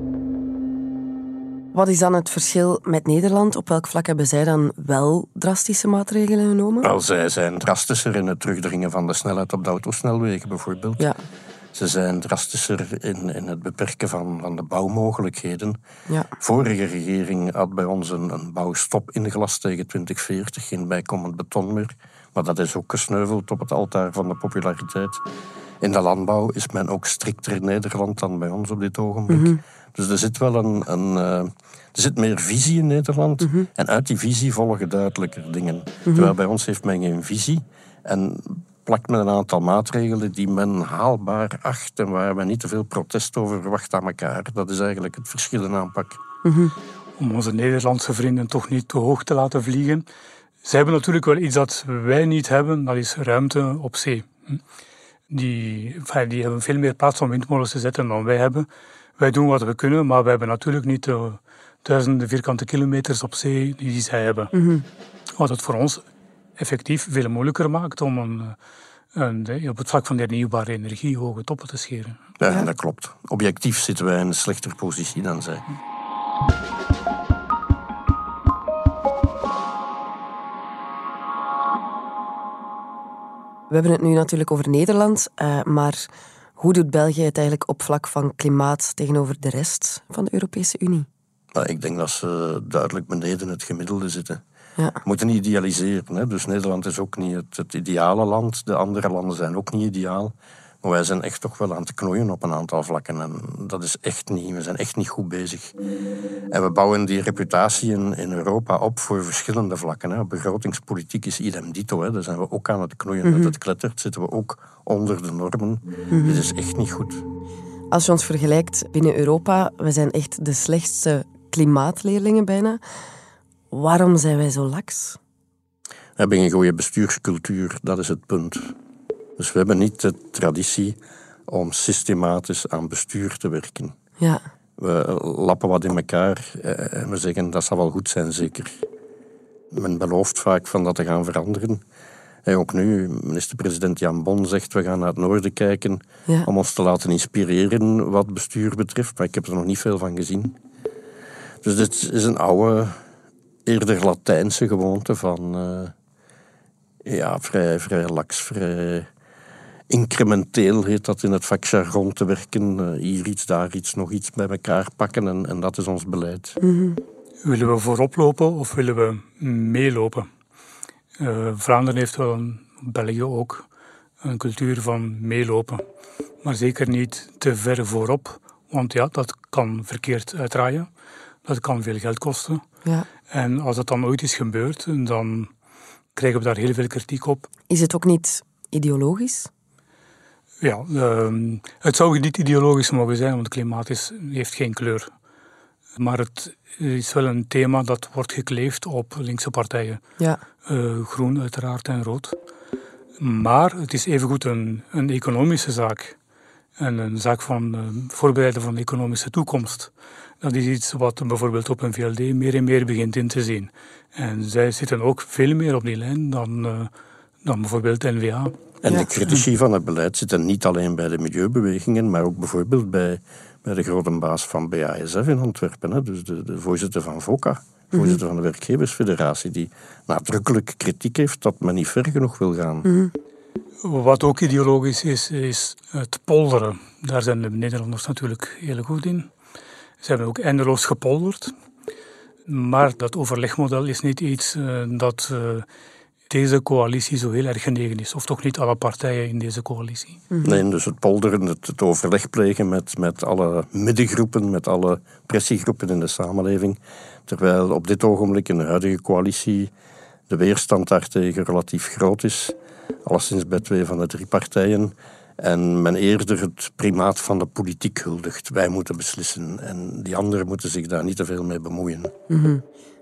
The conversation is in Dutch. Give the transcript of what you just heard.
Wat is dan het verschil met Nederland? Op welk vlak hebben zij dan wel drastische maatregelen genomen? Wel, zij zijn drastischer in het terugdringen van de snelheid op de autosnelwegen bijvoorbeeld. Ja. Ze zijn drastischer in, in het beperken van, van de bouwmogelijkheden. Ja. Vorige regering had bij ons een, een bouwstop ingelast tegen 2040, geen bijkomend beton meer. Maar dat is ook gesneuveld op het altaar van de populariteit. In de landbouw is men ook strikter in Nederland dan bij ons op dit ogenblik. Mhm. Dus er zit wel een, een uh, er zit meer visie in Nederland. Mhm. En uit die visie volgen duidelijker dingen. Mhm. Terwijl bij ons heeft men geen visie. En plakt men een aantal maatregelen die men haalbaar acht en waar men niet te veel protest over verwacht aan elkaar. Dat is eigenlijk het verschil in aanpak. Om onze Nederlandse vrienden toch niet te hoog te laten vliegen. Ze hebben natuurlijk wel iets dat wij niet hebben, dat is ruimte op zee. Hm. Die, die hebben veel meer plaats om windmolens te zetten dan wij hebben. Wij doen wat we kunnen, maar we hebben natuurlijk niet de duizenden vierkante kilometers op zee die zij hebben. Mhm. Wat het voor ons effectief veel moeilijker maakt om een, een, op het vlak van de hernieuwbare energie hoge toppen te scheren. Ja, dat klopt. Objectief zitten wij in een slechtere positie dan zij. We hebben het nu natuurlijk over Nederland, maar hoe doet België het eigenlijk op vlak van klimaat tegenover de rest van de Europese Unie? ik denk dat ze duidelijk beneden het gemiddelde zitten. Ja. We moeten niet idealiseren. Hè? Dus Nederland is ook niet het, het, ideale land. De andere landen zijn ook niet ideaal. Maar wij zijn echt toch wel aan het knoeien op een aantal vlakken. En dat is echt niet, we zijn echt niet goed bezig. En we bouwen die reputatie in, in Europa op voor verschillende vlakken. Hè. Begrotingspolitiek is idem dito. Hè. Daar zijn we ook aan het knoeien. Mm -hmm. het klettert, zitten we ook onder de normen. Mm Dit is echt niet goed. Als je ons vergelijkt binnen Europa, we zijn echt de slechtste klimaatleerlingen bijna. Waarom zijn wij zo laks? We hebben een goede bestuurscultuur, dat is het punt. Dus we hebben niet de traditie om systematisch aan bestuur te werken. Ja. We lappen wat in elkaar eh, en we zeggen dat zal wel goed zijn, zeker. Men belooft vaak van dat te gaan veranderen. En ook nu, minister-president Jan Bon zegt we gaan naar het noorden kijken om ons te laten inspireren wat bestuur betreft. Maar ik heb er nog niet veel van gezien. Dus dit is een oude, eerder Latijnse gewoonte van uh, ja, vrij, vrij laks, vrij incrementeel heet dat in het vakjargon te werken. Uh, hier iets, daar iets, nog iets bij elkaar pakken en, en dat is ons beleid. Mhm. Willen we voorop lopen of willen we meelopen? Uh, Vlaanderen heeft wel, een, België ook, een cultuur van meelopen. Maar zeker niet te ver voorop, want ja, dat kan verkeerd uitdraaien. Dat kan veel geld kosten. Ja. En als dat dan ooit is gebeurd, dan krijgen we daar heel veel kritiek op. Is het ook niet ideologisch? Ja, ehm, het zou niet ideologisch mogen zijn, want het klimaat is, heeft geen kleur. Maar het is wel een thema dat wordt gekleefd op linkse partijen. Ja. Uh, groen uiteraard en rood. Maar het is evengoed een, een economische zaak. En een zaak van uh, voorbereiden van de economische toekomst. Dat is iets wat bijvoorbeeld op een VLD meer en meer begint in te zien. En zij zitten ook veel meer op die lijn dan, uh, dan bijvoorbeeld NVA. En de critici van het beleid zitten niet alleen bij de milieubewegingen, maar ook bijvoorbeeld bij, bij de grote baas van BASF in Antwerpen. Hè, dus de, de voorzitter van VOCA, voorzitter van de Werkgeversfederatie, die nadrukkelijk kritiek heeft dat men niet ver genoeg wil gaan. Mhm. Wat ook ideologisch is, is het polderen. Daar zijn de Nederlanders natuurlijk heel goed in. Ze hebben ook eindeloos gepolderd. Maar dat overlegmodel is niet iets uh, dat uh, deze coalitie zo heel erg genegen is. Of toch niet alle partijen in deze coalitie. Mhm. Nee, dus het polderen, het, het, overleg plegen met, met alle middengroepen, met alle pressiegroepen in de samenleving. Terwijl op dit ogenblik in de huidige coalitie de weerstand daartegen relatief groot is. Alleszins bij twee van de drie partijen. En men eerder het primaat van de politiek huldigt. Wij moeten beslissen en die anderen moeten zich daar niet te veel mee bemoeien. Mm